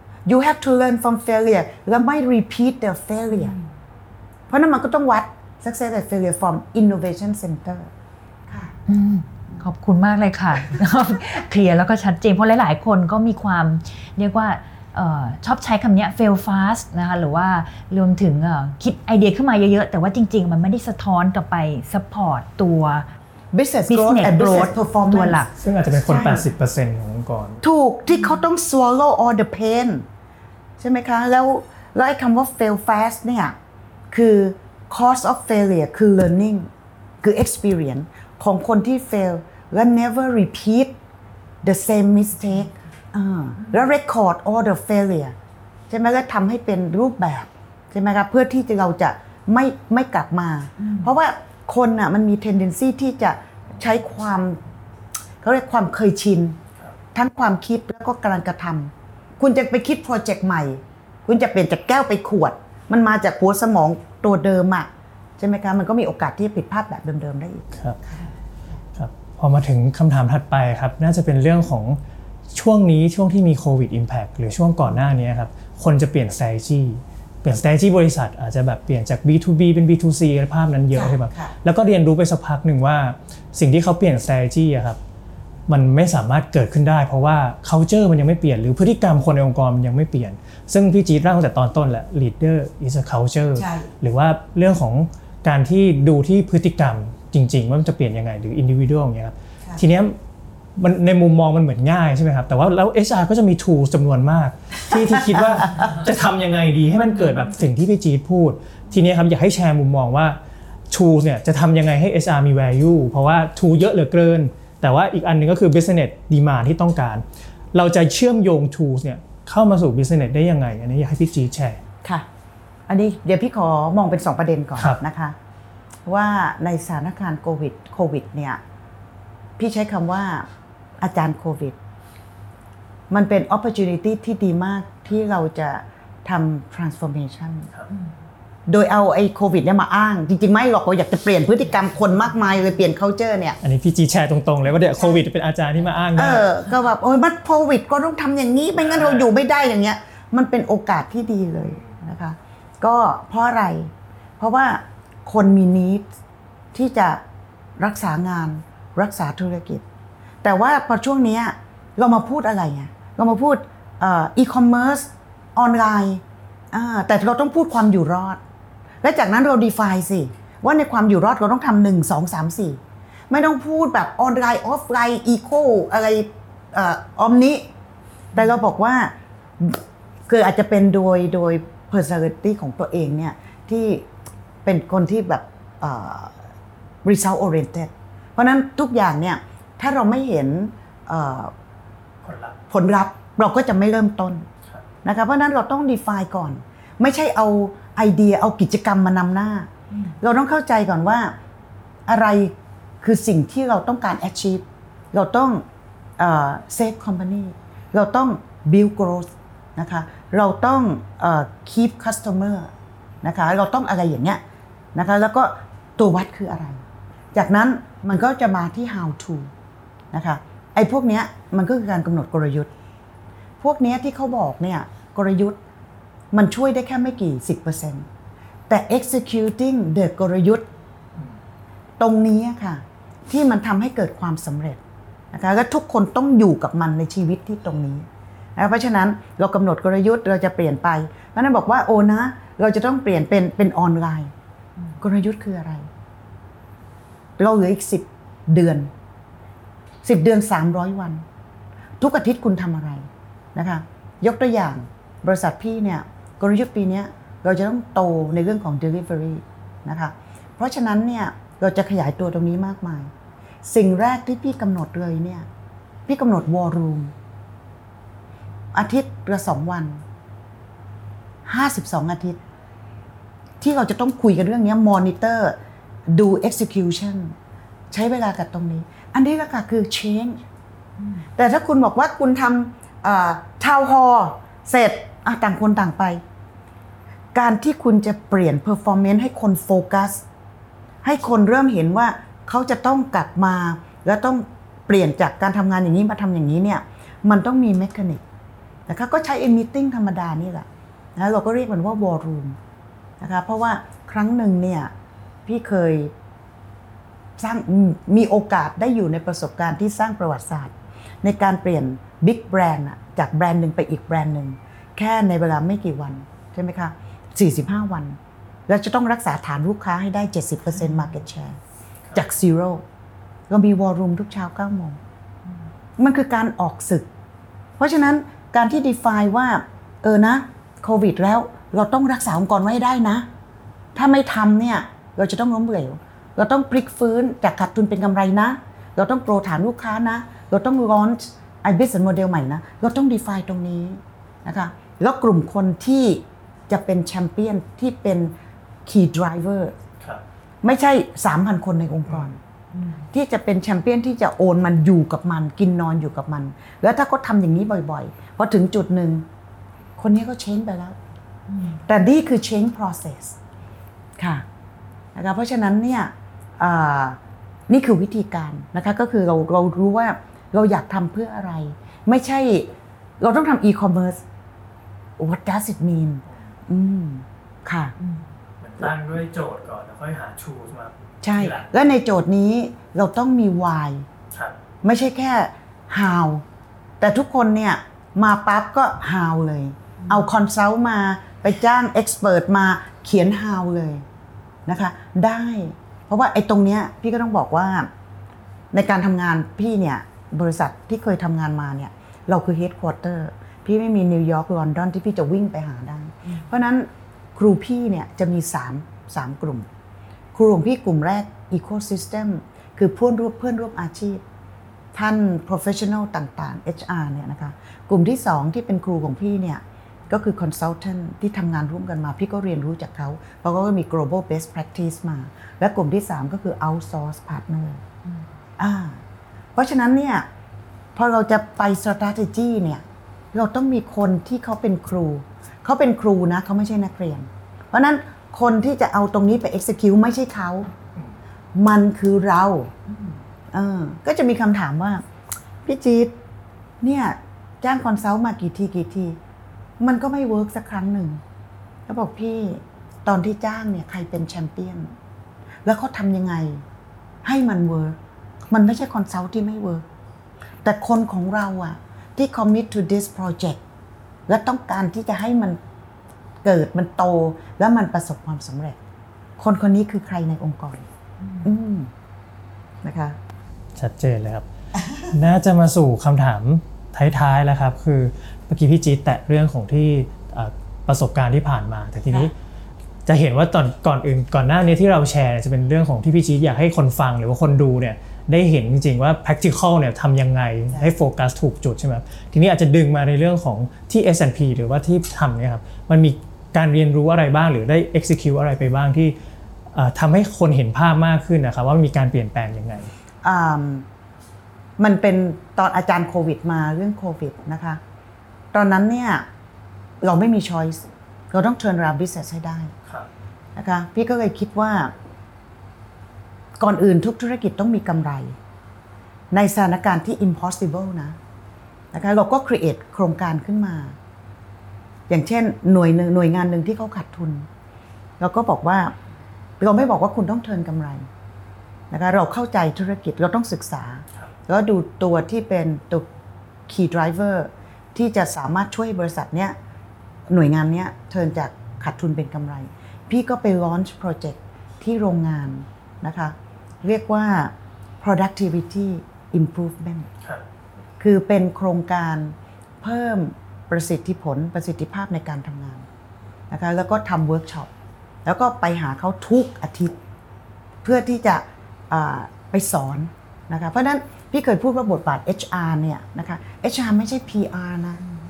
you have to learn from failure และไม่ repeat the failure เพราะนั้นมันก็ต้องวัด success and failure from innovation center ค่ะ ขอบคุณมากเลยค่ะ เคลียร์แล้วก็ชัดเจนเพราะหลาย ๆ คนก็มีความเรียกว่าเออชอบใช้คำเนี้ย fail fast นะคะหรือว่ารวมถึงเอ่อคิดไอเดียขึ้นมาเยอะ ๆ แต่ว่าจริง ๆ มันไม่ได้สะท้อนกลับไป support ตัว business growth business and business growth performance ตัวหลัก ซึ่งอาจจะเป็นคนใช่80%ขององค์กร ถูกที่เขาต้อง swallow all the pain ใช่ไหมคะ แล้วแล้วไอ้คำว่า fail fast เนี่ยคือ cause of failure คือ learning คือ experience ของคนที่ fail และ never repeat the same mistake อ่าแล้ว record all the failure ใช่ไหมแล้วทำให้เป็นรูปแบบใช่ไหมครับเพื่อที่จะเราจะไม่ไม่กลับมา เพราะว่าคนอะมันมี tendency ที่จะใช้ความเขาเรียกความเคยชิน ทั้งความคิดแล้วก็การกระทำคุณจะไปคิดโปรเจกต์ใหม่ คุณจะเปลี่ยนจากแก้วไปขวด มันมาจากหัวสมองตัวเดิมอะใช่ไหมคะมันก็มีโอกาสที่จะผิดพลาดแบบเดิมๆได้อีกครับครับ พอมาถึงคำถามถัดไปครับน่าจะเป็นเรื่องของช่วงนี้ช่วงที่มีโควิด Impact หรือช่วงก่อนหน้านี้ครับคนจะเปลี่ยน strategy เปลี่ยน strategy บริษัท อาจจะแบบเปลี่ยนจาก B2B เป็น B2C ภาพนั้นเยอะค่ะใช่ไหมค่ะแล้วก็เรียนรู้ไปสักพักหนึ่งว่า สิ่งที่เขาเปลี่ยน strategy อะครับมันไม่สามารถเกิดขึ้นได้ เพราะว่า culture มันยังไม่เปลี่ยนหรือพฤติกรรมคนในองค์กรมันยังไม่เปลี่ยน ซึ่งพี่จี๊ดเล่าตั้งแต่ตอนต้นแหละ leader is a culture ใช่หรือว่าเรื่องของการที่ดูที่พฤติกรรม จริง ๆ ว่ามันจะเปลี่ยนยังไงหรือ individual อย่างเงี้ยครับค่ะทีเนี้ยมันในมุมมองมันเหมือนง่ายใช่ไหมครับแต่ว่าแล้ว HR ก็จะมี tools จำนวนมาก ที่ที่คิดว่าจะทำยังไงดีให้มันเกิดแบบสิ่งที่พี่จี๊ดพูด ทีเนี้ยครับอยากให้แชร์มุมมองว่า tools เนี่ยจะทำยังไงให้ HR มี value เพราะว่า tool เยอะเหลือเกิน แต่ว่าอีกอันหนึงก็คือ business demand ที่ต้องการ เราจะเชื่อมโยง tools เนี่ยเข้ามาสู่ business ได้ยังไง อันนี้อยากให้พี่จี๊ดแชร์ค่ะ อันนี้เดี๋ยวพี่ขอมองเป็น 2 ประเด็นก่อนครับนะคะ ว่าในสถานการณ์โควิดโควิดเนี่ยพี่ใช้คำว่าอาจารย์โควิด มันเป็น opportunity ที่ดีมากที่เราจะทำ transformation โดยเอาไอ้โควิดเนี่ยมาอ้าง จริง ๆ ไม่หรอกเราอยากจะเปลี่ยนพฤติกรรมคนมากมายเลยเปลี่ยน culture เนี่ย อันนี้พี่จี๊ดแชร์ตรงๆเลยว่าเดี๋ยวโควิดเป็นอาจารย์ที่มาอ้างเอได้อก็แบบโอ้ยมันโควิดก็ต้องทำอย่างนี้ไม่งั้นเราอยู่ไม่ได้อย่างเงี้ย มันเป็นโอกาสที่ดีเลยนะคะ ก็เพราะอะไร เพราะว่า คนมีนิดที่จะรักษางานรักษาธุรกิจ แต่ว่าพอช่วงนี้เรามาพูดอะไรไงเรามาพูดอีคอมเมิร์ซออนไลน์แต่เราต้องพูดความอยู่รอด และจากนั้นเรา define สิ ว่าในความอยู่รอดเราต้องทำหนึ่งสองสามสี่ไม่ต้องพูดแบบออนไลน์ออฟไลน์อีโคอะไรออมนี้ แต่เราบอกว่าคืออาจจะเป็นโดยโดย personality ของตัวเองเนี่ยที่ เป็นคนที่แบบเอ่อ result oriented เพราะฉะนั้นทุกอย่างเนี่ยถ้าเราไม่เห็นเอ่อผลลัพธ์ผลลัพธ์เราก็จะไม่เริ่มต้นครับนะคะเพราะฉะนั้นเราต้อง define ก่อน ไม่ใช่เอาไอเดียเอากิจกรรมมานำหน้า เราต้องเข้าใจก่อนว่าอะไรคือสิ่งที่เราต้องการ achieve เราต้องเอ่อ save company เราต้อง build growth นะคะ เราต้องเอ่อ keep customer นะคะ เราต้องอะไรอย่างเงี้ย นะคะแล้วก็ตัววัดคืออะไร จากนั้นมันก็จะมาที่ how to นะคะไอ้พวกเนี้ยมันก็คือการกำหนดกลยุทธ์ พวกเนี้ยที่เขาบอกเนี่ยกลยุทธ์มันช่วยได้แค่ไม่กี่ 10%แต่ executing the กลยุทธ์ ตรงนี้ค่ะ ที่มันทำให้เกิดความสำเร็จนะคะและทุกคนต้องอยู่กับมันในชีวิตที่ตรงนี้นะเพราะฉะนั้นเรากำหนดกลยุทธ์เราจะเปลี่ยนไปเพราะฉะนั้นบอกว่าโอ้นะ เราจะต้องเปลี่ยนเป็นเป็นออนไลน์ กลยุทธ์คืออะไร เราเหลืออีกสิบเดือนสิบเดือนสามร้อยวัน ทุกอาทิตย์คุณทำอะไรนะคะ ยกตัวอย่างบริษัทพี่เนี่ยกลยุทธ์ปีนี้เราจะต้องโตในเรื่องของ delivery นะคะ เพราะฉะนั้นเนี่ยเราจะขยายตัวตรงนี้มากมาย สิ่งแรกที่พี่กำหนดเลยเนี่ยพี่กำหนด war room อาทิตย์ละสองวัน 52 อาทิตย์ ที่เราจะต้องคุยกันเรื่องนี้ monitor ดู execution ใช้เวลากับตรงนี้ อันนี้ละค่ะคือ change แต่ถ้าคุณบอกว่าคุณทำทาวฮอเสร็จต่างคนต่างไป การที่คุณจะเปลี่ยน performance ให้คนโฟกัส ให้คนเริ่มเห็นว่าเขาจะต้องกลับมา แล้วต้องเปลี่ยนจากการทำงานอย่างนี้มาทำอย่างนี้เนี่ยมันต้องมีเมคานิกนะคะก็ใช้ e meeting ธรรมดานี่แหละนะเราก็เรียกมันว่า war room นะคะเพราะว่าครั้งหนึ่งเนี่ยพี่เคยสร้างมีโอกาสได้อยู่ในประสบการณ์ที่สร้างประวัติศาสตร์ ในการเปลี่ยนบิ๊กแบรนด์จากแบรนด์หนึ่งไปอีกแบรนด์หนึ่งแค่ในเวลาไม่กี่วัน ใช่ไหมคะ 45 วัน แล้วจะต้องรักษาฐานลูกค้าให้ได้ 70% market share จาก zero เรามีวอลลุ่มทุกเช้า9โมง มันคือการออกศึก เพราะฉะนั้นการที่ define ว่า เออนะโควิดแล้ว เราต้องรักษาองค์กรไว้ให้ได้นะ ถ้าไม่ทำเนี่ยเราจะต้องล้มเหลว เราต้องพลิกฟื้นจากขาดทุนเป็นกำไรนะ เราต้องโปรฐานลูกค้านะ เราต้อง launch ไอ้ business model ใหม่นะ เราต้อง define ตรงนี้นะคะ แล้วกลุ่มคนที่จะเป็นแชมเปี้ยนที่เป็น key driver ครับไม่ใช่ 3,000 คนในองค์กร ที่จะเป็นแชมเปี้ยนที่จะโอนมันอยู่กับมัน กินนอนอยู่กับมัน แล้วถ้าเขาทำอย่างนี้บ่อยๆพอถึงจุดหนึ่งคนนี้ก็เชนไปแล้ว แต่นี่คือ change process ค่ะนะคะเพราะฉะนั้นเนี่ยอ่านี่คือวิธีการนะคะก็คือเราเรารู้ว่าเราอยากทำเพื่ออะไร ไม่ใช่เราต้องทำ e-commerce what does it mean อืมค่ะเหมือนตั้งด้วยโจทย์ก่อนแล้วค่อยหา tools มาใช่ทีหลังและในโจทย์นี้เราต้องมี why ครับไม่ใช่แค่ how แต่ทุกคนเนี่ยมาปั๊บก็ how เลย เอาคอนซัลท์มา ไปจ้าง expert มาเขียน how เลยนะคะ ได้ เพราะว่าไอ้ตรงเนี้ยพี่ก็ต้องบอกว่า ในการทำงานพี่เนี่ย บริษัทที่เคยทำงานมาเนี่ย เราคือ headquarter พี่ไม่มีนิวยอร์กลอนดอนที่พี่จะวิ่งไปหาได้ เพราะฉะนั้นครูพี่เนี่ยจะมี3 3กลุ่ม ครูของพี่กลุ่มแรก ecosystem คือเพื่อนร่วมเพื่อนร่วมอาชีพ ท่าน professional ต่างๆ HR เนี่ยนะคะ กลุ่มที่ 2 ที่เป็นครูของพี่เนี่ย ก็คือ consultant ที่ทำงานร่วมกันมา พี่ก็เรียนรู้จากเขาเพราะเขาก็มี global best practice มา และกลุ่มที่ 3 ก็คือ outsource partner อ่าเพราะฉะนั้นเนี่ยพอเราจะไป strategy เนี่ยเราต้องมีคนที่เขาเป็นครู เขาเป็นครูนะเขาไม่ใช่นักเรียน เพราะฉะนั้นคนที่จะเอาตรงนี้ไป execute ไม่ใช่เขา มันคือเราเออก็จะมีคำถามว่า พี่จี๊ดเนี่ยจ้างคอนซัลท์มากี่ทีกี่ที มันก็ไม่เวิร์กสักครั้งหนึ่ง แล้วบอกพี่ตอนที่จ้างเนี่ยใครเป็นแชมเปี้ยน แล้วเขาทำยังไง ให้มันเวิร์กมันไม่ใช่คอนซัลท์ที่ไม่เวิร์กแต่คนของเราอะที่ commit to this project และต้องการที่จะให้มันเกิดมันโตแล้วมันประสบความสำเร็จ คนคนนี้คือใครในองค์กรอืมนะคะ ชัดเจนเลยครับ น่าจะมาสู่คำถามท้ายๆแล้วครับ คือเมื่อกี้พี่จี๊ดแตะเรื่องของที่เอ่อประสบการณ์ที่ผ่านมา แต่ทีนี้จะเห็นว่าตอนก่อนอื่นก่อนหน้านี้ที่เราแชร์เนี่ยจะเป็นเรื่องของที่พี่จี๊ดอยากให้คนฟังหรือว่าคนดูเนี่ยได้เห็นจริงๆว่า practical เนี่ยทำยังไงให้โฟกัสถูกจุดใช่ไหมครับทีนี้อาจจะดึงมาในเรื่องของที่ S&P หรือว่าที่ทำเนี่ยครับมันมีการเรียนรู้อะไรบ้างหรือได้ execute อะไรไปบ้างที่เอ่อทำให้คนเห็นภาพมากขึ้นนะครับว่ามีการเปลี่ยนแปลงยังไงอ่ามันเป็นตอนอาจารย์โควิดมาเรื่องโควิดนะคะ ตอนนั้นเนี่ยเราไม่มี choice เราต้อง turn around business ให้ได้นะคะพี่ก็เลยคิดว่า ก่อนอื่นทุกธุรกิจต้องมีกำไร ในสถานการณ์ที่ impossible นะนะคะเราก็ create โครงการขึ้นมา อย่างเช่นหน่วยหนึ่งหน่วยงานหนึ่งที่เขาขาดทุน เราก็บอกว่าเราไม่บอกว่าคุณต้องเทินกำไรนะคะเราเข้าใจธุรกิจเราต้องศึกษา แล้วดูตัวที่เป็นตัว key driver ที่จะสามารถช่วยบริษัทเนี้ยหน่วยงานเนี้ยเทินจากขาดทุนเป็นกำไร พี่ก็ไป launch project ที่โรงงานนะคะ เรียกว่า productivity improvement คือเป็นโครงการเพิ่มประสิทธิผลประสิทธิภาพในการทำงานนะคะแล้วก็ทำเวิร์กช็อปแล้วก็ไปหาเขาทุกอาทิตย์ เพื่อที่จะอ่าไปสอนนะคะเพราะฉะนั้น พี่เคยพูดว่าบทบาท HR เนี่ยนะคะ HR ไม่ใช่ PR นะ